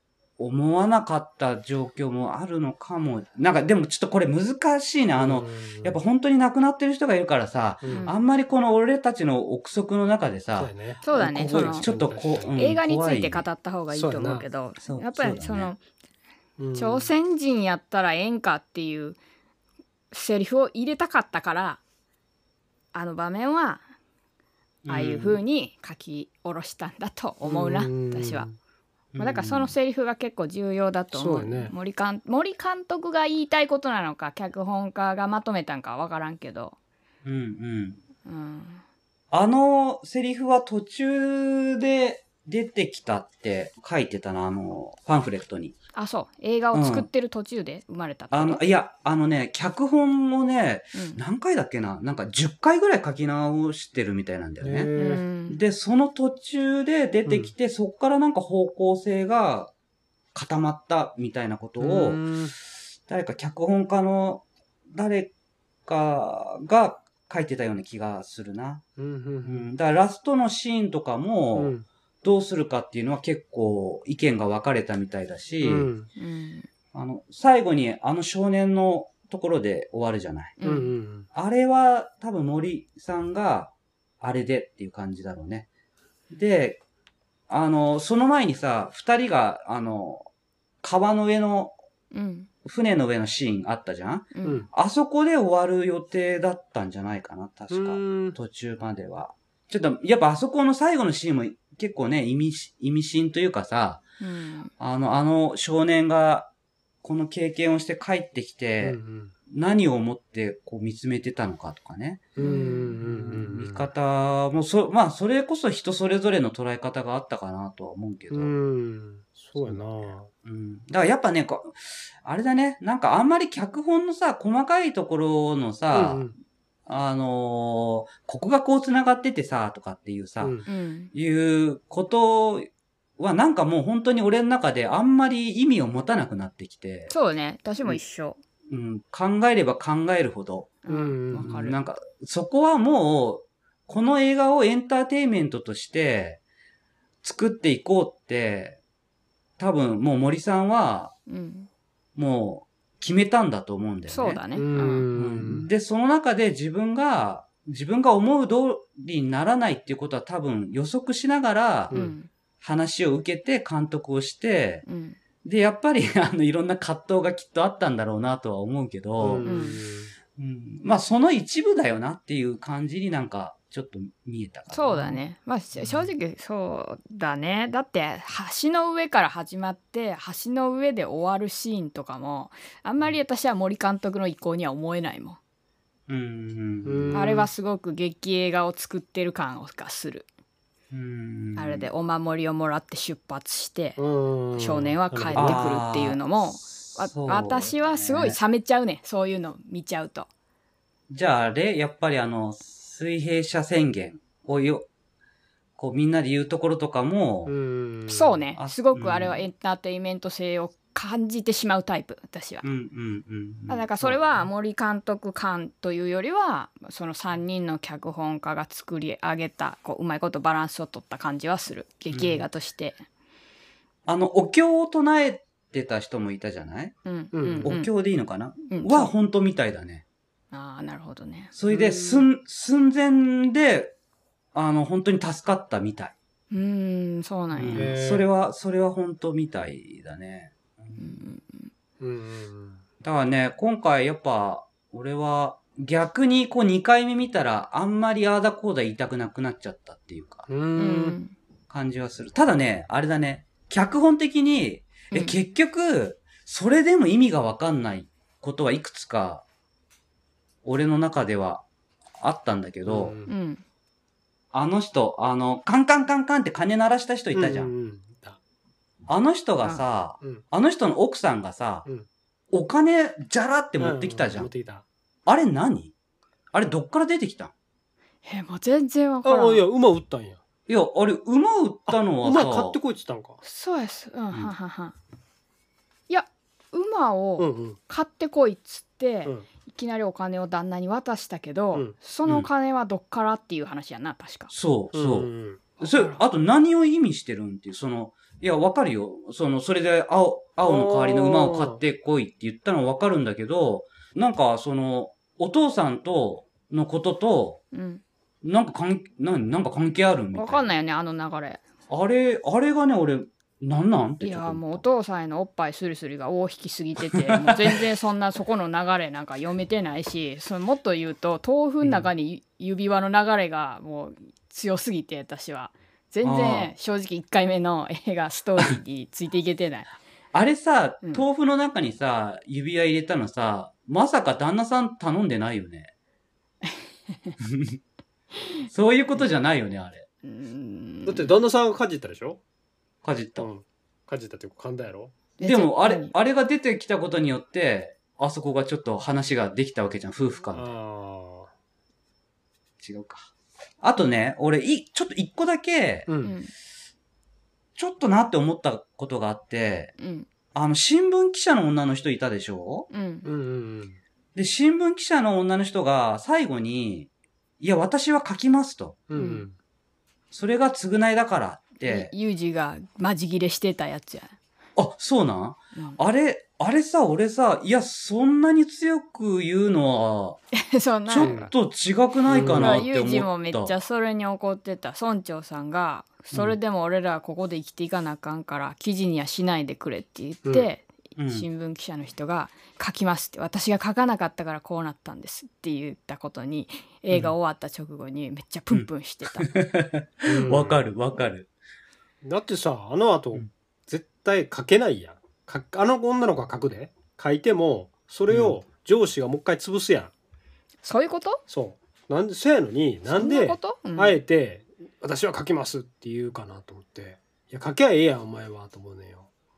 思わなかった状況もあるのかも。なんかでもちょっとこれ難しいな。あの、うんやっぱ、本当に亡くなってる人がいるからさ、うんあんまりこの俺たちの憶測の中でそうさや、ね。そうだねこそこのちょっとこう、うん映画について語怖った方がいいと思うけどそうやなやっぱりそそうだのねうん朝鮮人やったらええんかっていうセリフを入れたかったからあの場面はああいう風に書き下ろしたんだと思うな、ん私は。いまあ、だからそのセリフが結構重要だと思うそうやね森監森監督が言いたいことなのか脚本家がまとめたんかわからんけど、うんうん。うん、あのセリフは途中で出てきたって書いてたな、あの、パンフレットに。あそう映画を作ってる途中で生まれたってことあの、いや、あのね、脚本もね、何回だっけな、なんか10回ぐらい書き直してるみたいなんだよね。うんうへんで、その途中で出てきて、そこからなんか方向性が固まったみたいなことーうを、ん誰か脚本家の誰かが書いてたような気がするな。うんうんだからラストのシーンとかうも、んどうするかっていうのは結構意見が分かれたみたいだし、うんうんあの、最後にあの少年のところで終わるじゃない。うんうんあれは多分森さんが、あれでっていう感じだろうね。で、あの、その前にさ、二人が、あの、川の上の、うん船の上のシーンあったじゃんううんんあそこで終わる予定だったんじゃないかな、う確か。ん途中までは。ちょっと、やっぱあそこの最後のシーンも結構ね、意味し、意味深というかさ、うんあの、あの少年が、この経験をして帰ってきて、何を思ってこう見つめてたのかとかね。うんうん見方も、そ、まあ、それこそ人それぞれの捉え方があったかなとは思うけど。うんそうやなうんだからやっぱね、こうあれだね、なんかあんまり脚本のさ、細かいところのさ、うんうんあのーここがこう繋がっててさ、とかっていうさ、うんうんいうことはなんかもう本当に俺の中であんまり意味を持たなくなってきて、そうね私も一緒うん、考えれば考えるほど、うんうんわかるなんかそこはもう、この映画をエンターテインメントとして作っていこうって、多分もう森さんはうんもう決めたんだと思うんだよね。そうだねううんんで、その中で自分が、自分が思う通りにならないっていうことは多分予測しながらう、ん話を受けて監督をして、うんで、やっぱり、 あの、いろんな葛藤がきっとあったんだろうなとは思うけうど、んんうんまあ、その一部だよなっていう感じになんか、ちょっと見えたかな。そうだ。ねまあし正直そうだねだって橋の上から始まって橋の上で終わるシーンとかもあんまり私は森監督の意向には思えないもうん、んうんうんあれはすごく劇映画を作ってる感がする、うん。あれでお守りをもらって出発して、うん少年は帰ってくるあっていうのもわそうね私はすごい冷めちゃうねそういうの見ちゃうとじゃああれ、やっぱりあの、水平社宣言をよ、こうみんなで言うところとかも、うんそうねあすごくあれはうんエンターテインメント性を感じてしまうタイプ私はうんうんうんうん。だからそれは森監督感というよりはその3人の脚本家が作り上げたこううまいことバランスを取った感じはする劇映画として、あの、お経を唱えてた人もいたじゃないうんうんうんお経でいいのかな、うんは、本当みたいだね。ああなるほどねそれで、寸、寸前で、あの、本当に助かったみたい。うーんそうなんや、うんへーそれは、それは本当みたいだね。うんうんうんだからね、今回やっぱ、俺は、逆にこう2回目見たら、あんまりああだこうだ言いたくなくなっちゃったっていうか、うん。う。うんん感じはする。ただね、あれだね、脚本的に、え、うん結局、それでも意味がわかんないことはいくつか、俺の中ではあったんだけど、うんんあの人、あの、カンカンカンカンって鐘鳴らした人いたじゃん。うういたあの人がさ、うんあの人の奥さんがさ、うんお金じゃらって持ってきたじゃん。う持ってきた。あれ何あれどっから出てきたんえもう全然わからあ、んいや、馬売ったんや。いや、あれ、馬売ったのはさ、馬買ってこいって言ったんか。そうですうん、はんはんはんいや馬うをんうん。買ってこいっつって、うんいきなりお金を旦那に渡したけど、うんそのお金はどっからっていう話やな確か、そう、そう。うんそれ、あと何を意味してるんっていう、その、いや、わかるよ。その、それで青、青の代わりの馬を買ってこいって言ったのはわかるんだけど、なんか、その、お父さんと、のことと、うん、なんか関なん、なんか関係あるみたいな。わかんないよねあの流れあれ、あれがね、俺、なんなんっていちょっとやもう思おった。父さんへのおっぱいスリスリが大引きすぎ ててもう全然そんなそこの流れなんか読めてないしそのもっと言うと豆腐の中に指輪の流れがもう強すぎて私は全あ然正直1回目の映画ストーリーについていけてないあれさ、うん豆腐の中にさ、指輪入れたのさ、まさか旦那さん頼んでないよ ね。そういうことじゃないよね、あれ。うーんだって旦那さんがかじったでしょかじったう。ん。かじったっていうか噛んだやろでも、あれ何、あれが出てきたことによって、あそこがちょっと話ができたわけじゃん、夫婦間。ああ。違うか。あとね、俺、い、ちょっと一個だけ、う。うんんちょっとなって思ったことがあって、うんあの、新聞記者の女の人いたでしょうんうんうんで、新聞記者の女の人が最後に、いや、私は書きますと。うん。うんそれが償いだからって。ユージがマジギレしてたやつや、あ、そうなんうんあれ、あれさ、俺さ、いや、そんなに強く言うの そうは、なちんょかっと違くないかなって思った。ユージもめっちゃそれに怒ってた村長さんが「それでも俺らはここで生きていかなあかんから記事にはしないでくれ」って言って、うん新聞記者の人が「書きます」って「私が書かなかったからこうなったんです」って言ったことに映画終わった直後にめっちゃプンプンしてた、うん わかる、わかる。だってさ、あの後うん、絶対書けないやん。かあの女の子が書くで。書いても、それを上司がもう一回潰すやん。 そういうことそう。なんで、せやのに、なんで、そんなこと、うんあえて、私は書きますって言うかなと思って。いや、書きゃええやん、お前は、と思うねんよ。